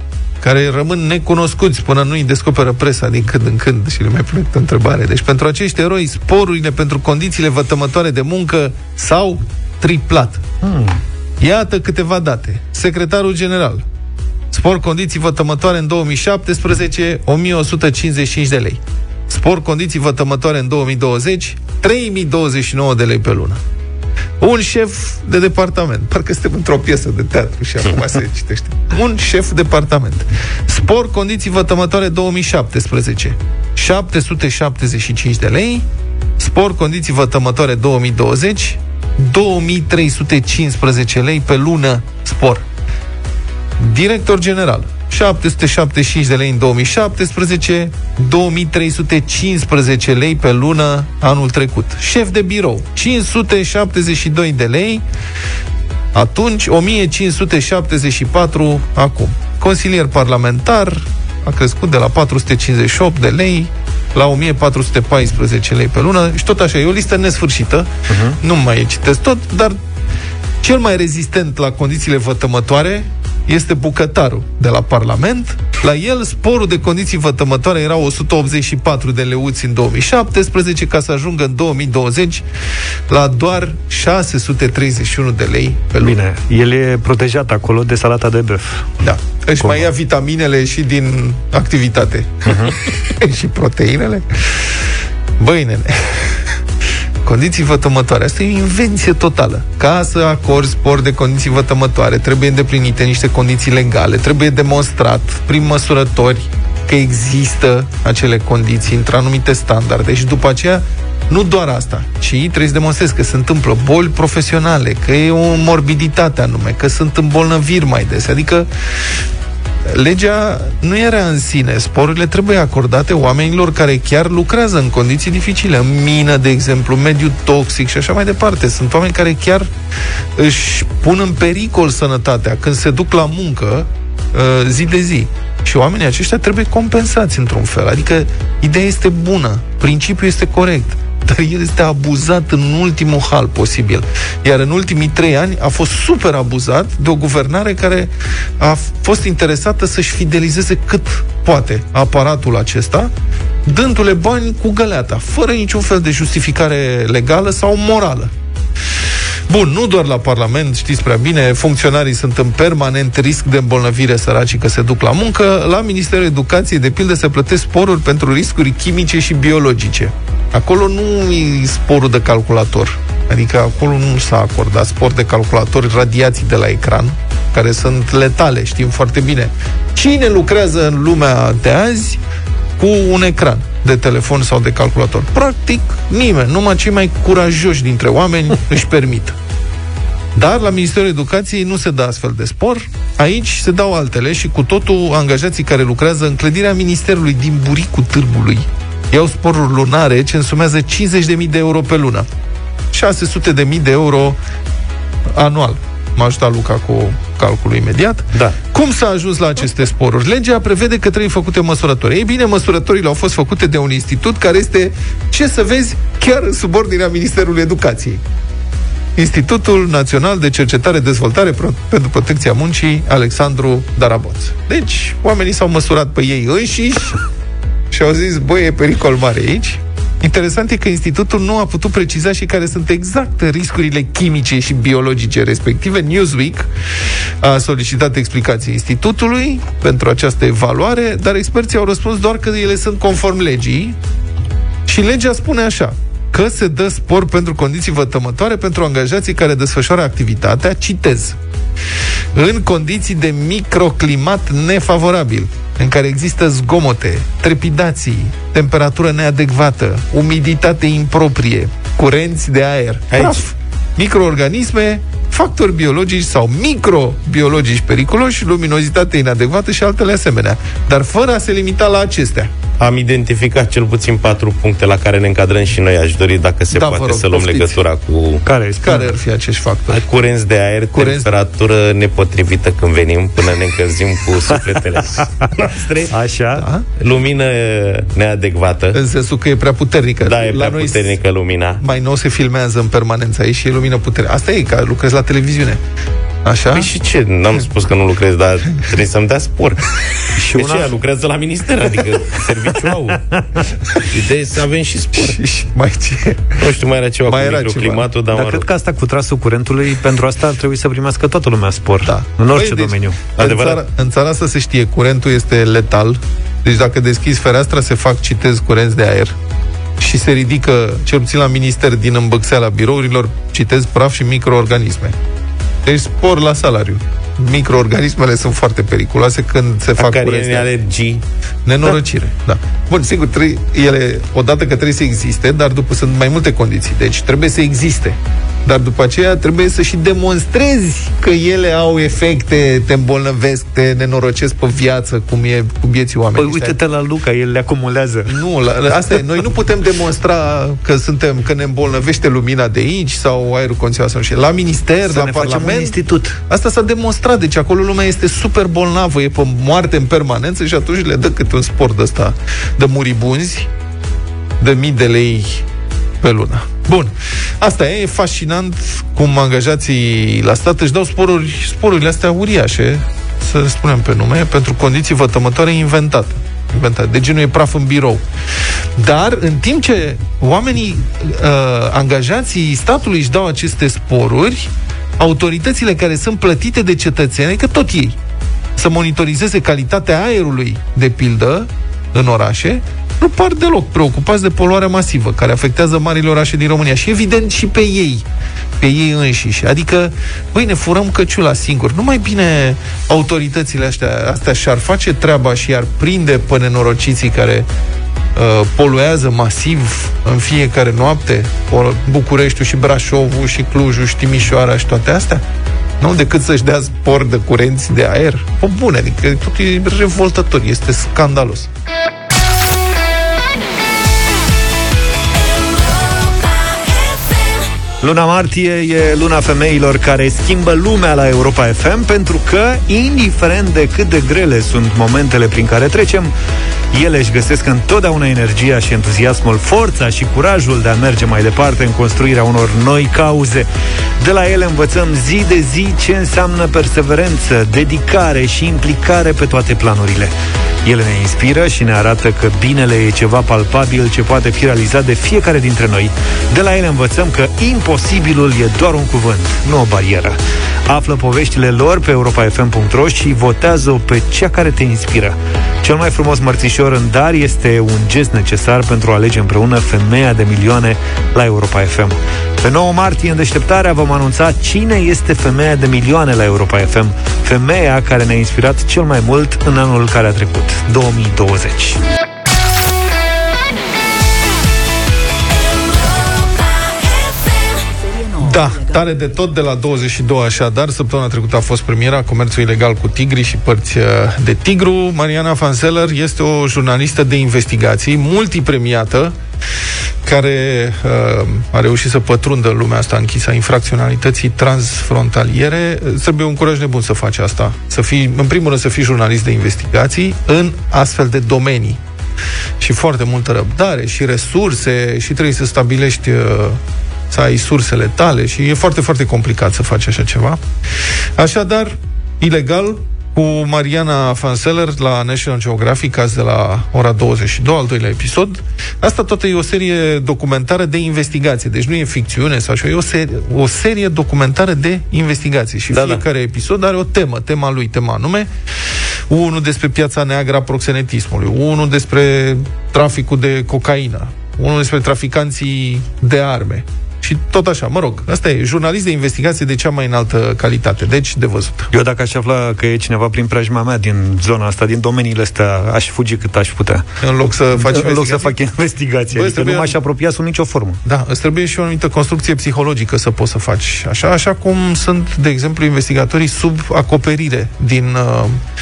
care rămân necunoscuți până nu îi descoperă presa din când în când și le mai pune câte o întrebare. Deci pentru acești eroi, sporurile pentru condițiile vătămătoare de muncă s-au triplat. Hmm. Iată câteva date. Secretarul general. Spor condiții vătămătoare în 2017, 1155 de lei. Spor condiții vătămătoare în 2020, 3029 de lei pe lună. Un șef de departament. Parcă suntem într-o piesă de teatru și acum se citește. Un șef de departament. Spor condiții vătămătoare 2017. 775 de lei. Spor condiții vătămătoare 2020. 2315 lei pe lună spor. Director general, 775 de lei în 2017, 2315 lei pe lună anul trecut. Șef de birou, 572 de lei, atunci 1574 acum. Consilier parlamentar a crescut de la 458 de lei la 1414 lei pe lună și tot așa, e o listă nesfârșită, uh-huh. nu mai citesc tot, dar Cel mai rezistent la condițiile vătămătoare este bucătarul de la Parlament. La el, sporul de condiții vătămătoare era 184 de leuți în 2017, ca să ajungă în 2020 la doar 631 de lei pe lună. Bine, el e protejat acolo de salata de băf. Da. Își mai ia vitaminele și din activitate. Uh-huh. și proteinele. Băi, nene. Condiții vătămătoare. Asta e o invenție totală. Ca să acorzi spor de condiții vătămătoare, trebuie îndeplinite niște condiții legale, trebuie demonstrat prin măsurători că există acele condiții între anumite standarde și după aceea nu doar asta, ci trebuie să demonstrezi că se întâmplă boli profesionale, că e o morbiditate anume, că sunt îmbolnăviri mai des. Adică legea nu era în sine. Sporurile trebuie acordate oamenilor care chiar lucrează în condiții dificile, în mină, de exemplu, mediu toxic și așa mai departe. Sunt oameni care chiar își pun în pericol sănătatea când se duc la muncă uh, zi de zi. Și oamenii aceștia trebuie compensați într-un fel. Adică ideea este bună, principiul este corect dar el este abuzat în ultimul hal posibil. Iar în ultimii trei ani a fost super abuzat de o guvernare care a fost interesată să-și fidelizeze cât poate aparatul acesta, dându-le bani cu găleata, fără niciun fel de justificare legală sau morală. Bun, nu doar la Parlament, știți prea bine, funcționarii sunt în permanent risc de îmbolnăvire săracii că se duc la muncă. La Ministerul Educației, de pildă, se plătesc sporuri pentru riscuri chimice și biologice. Acolo nu e sporul de calculator. Adică acolo nu s-a acordat spor de calculator, radiații de la ecran, care sunt letale, știm foarte bine. Cine lucrează în lumea de azi cu un ecran de telefon sau de calculator? Practic nimeni, numai cei mai curajoși dintre oameni își permit. Dar la Ministerul Educației nu se dă astfel de spor. Aici se dau altele și cu totul angajații care lucrează în clădirea Ministerului din Buricul Târgului iau sporuri lunare ce însumează 50.000 de euro pe lună. 600.000 de euro anual. M-a ajutat Luca cu calculul imediat. Da. Cum s-a ajuns la aceste sporuri? Legea prevede că trebuie făcute măsurători. Ei bine, măsurătorile au fost făcute de un institut care este, ce să vezi, chiar în subordinea Ministerului Educației. Institutul Național de Cercetare Dezvoltare Pro- pentru Protecția Muncii Alexandru Daraboț. Deci, oamenii s-au măsurat pe ei înșiși și au zis, băi, e pericol mare aici. Interesant e că institutul nu a putut preciza și care sunt exact riscurile chimice și biologice respective. Newsweek a solicitat explicații institutului pentru această evaluare, dar experții au răspuns doar că ele sunt conform legii și legea spune așa că se dă spor pentru condiții vătămătoare pentru angajații care desfășoară activitatea, citez, în condiții de microclimat nefavorabil, în care există zgomote, trepidații, temperatură neadecvată, umiditate improprie, curenți de aer, Aici. praf, microorganisme, factori biologici sau microbiologici periculoși, luminozitate inadecvată și altele asemenea, dar fără a se limita la acestea. Am identificat cel puțin patru puncte la care ne încadrăm și noi. Aș dori, dacă se Da, vă poate, rog, să luăm poftiți. legătura cu Care este? Care ar fi acești factori? curenți de aer, Curenți- temperatură nepotrivită când venim, până ne încălzim cu sufletele noastre, Așa? Da? lumină neadecvată. În sensul că e prea puternică. Da, e La prea noi puternică lumina. mai nou se filmează în permanență aici și e lumină puternică. Asta e, că lucrezi la televiziune. Așa? Păi și ce? N-am spus că nu lucrez, dar trebuie să-mi dea spor. și una- una... ce? Lucrează la minister, adică serviciu au. Ideea e să avem și spor. Și mai ce? Nu știu, mai era ceva Mai cu era microclimatul, dar Dar mă cred rog. că asta cu trasul curentului, pentru asta ar trebui să primească toată lumea spor. Da. În orice Băi, deci, domeniu. În Adevărat. țara, în țara asta se știe, curentul este letal. Deci dacă deschizi fereastra, se fac, citez, curenți de aer. Și se ridică, cel puțin la minister, din îmbăxeala birourilor, citez, praf și microorganisme. Deci spor la salariu. Microorganismele sunt foarte periculoase când se fac Care curenți de e aer. alergii. Nenorocire, da. Bun, sigur, trebuie, ele, odată că trebuie să existe, dar după sunt mai multe condiții. Deci trebuie să existe. Dar după aceea trebuie să și demonstrezi că ele au efecte, te îmbolnăvesc, te nenorocesc pe viață, cum e cu vieții Păi oamenilor. uite-te la Luca, el le acumulează. Nu, la, asta e. Noi nu putem demonstra că suntem, că ne îmbolnăvește lumina de aici sau aerul condiționat sau și la minister, Să la ne facem un parlament. institut. Asta s-a demonstrat, deci acolo lumea este super bolnavă, e pe moarte în permanență și atunci le dă câte un sport de ăsta de muribunzi, de mii de lei pe lună. Bun. Asta e, e fascinant cum angajații la stat își dau sporuri, sporurile astea uriașe, să spunem pe nume, pentru condiții vătămătoare inventate. inventate. Deci nu e praf în birou. Dar, în timp ce oamenii, uh, angajații statului își dau aceste sporuri, autoritățile care sunt plătite de cetățeni, adică tot ei, să monitorizeze calitatea aerului, de pildă, în orașe, nu par deloc preocupați de poluarea masivă care afectează marile orașe din România și evident și pe ei, pe ei înșiși. Adică, băi, ne furăm căciula singur. Nu mai bine autoritățile astea, astea și-ar face treaba și ar prinde pe nenorociții care uh, poluează masiv în fiecare noapte Bucureștiul și Brașovul și Clujul și Timișoara și toate astea? Nu decât să-și dea spor de curenți de aer. O bune, adică tot e revoltător, este scandalos. Luna martie e luna femeilor care schimbă lumea la Europa FM pentru că, indiferent de cât de grele sunt momentele prin care trecem, ele își găsesc întotdeauna energia și entuziasmul, forța și curajul de a merge mai departe în construirea unor noi cauze. De la ele învățăm zi de zi ce înseamnă perseverență, dedicare și implicare pe toate planurile. Ele ne inspiră și ne arată că binele e ceva palpabil ce poate fi realizat de fiecare dintre noi. De la ele învățăm că imposibilul e doar un cuvânt, nu o barieră. Află poveștile lor pe europafm.ro și votează-o pe cea care te inspiră. Cel mai frumos mărțișor în dar este un gest necesar pentru a alege împreună femeia de milioane la Europa FM. Pe 9 martie, în deșteptarea, vom anunța cine este femeia de milioane la Europa FM, femeia care ne-a inspirat cel mai mult în anul care a trecut, 2020. Da, tare de tot de la 22 așadar. Săptămâna trecută a fost premiera Comerțul ilegal cu tigri și părți uh, de tigru. Mariana Fanseller este o jurnalistă de investigații, multipremiată, care uh, a reușit să pătrundă lumea asta închisă a infracționalității transfrontaliere. Trebuie un curaj nebun să faci asta. Să fii, în primul rând, să fii jurnalist de investigații în astfel de domenii și foarte multă răbdare și resurse și trebuie să stabilești uh, să ai sursele tale și e foarte, foarte complicat să faci așa ceva. Așadar, ilegal, cu Mariana Fanseller la National Geographic, azi de la ora 22, al doilea episod. Asta toată e o serie documentară de investigație, deci nu e ficțiune sau așa, e o serie, o serie documentară de investigație și da, fiecare da. episod are o temă, tema lui, tema anume, unul despre piața neagră a proxenetismului, unul despre traficul de cocaină, unul despre traficanții de arme, și tot așa, mă rog, asta e, jurnalist de investigație de cea mai înaltă calitate, deci de văzut. Eu dacă aș afla că e cineva prin preajma mea din zona asta, din domeniile astea, aș fugi cât aș putea. În loc să faci În loc să fac investigație, Bă, adică trebuie... nu m-aș apropia sub nicio formă. Da, îți trebuie și o anumită construcție psihologică să poți să faci așa, așa cum sunt, de exemplu, investigatorii sub acoperire din uh,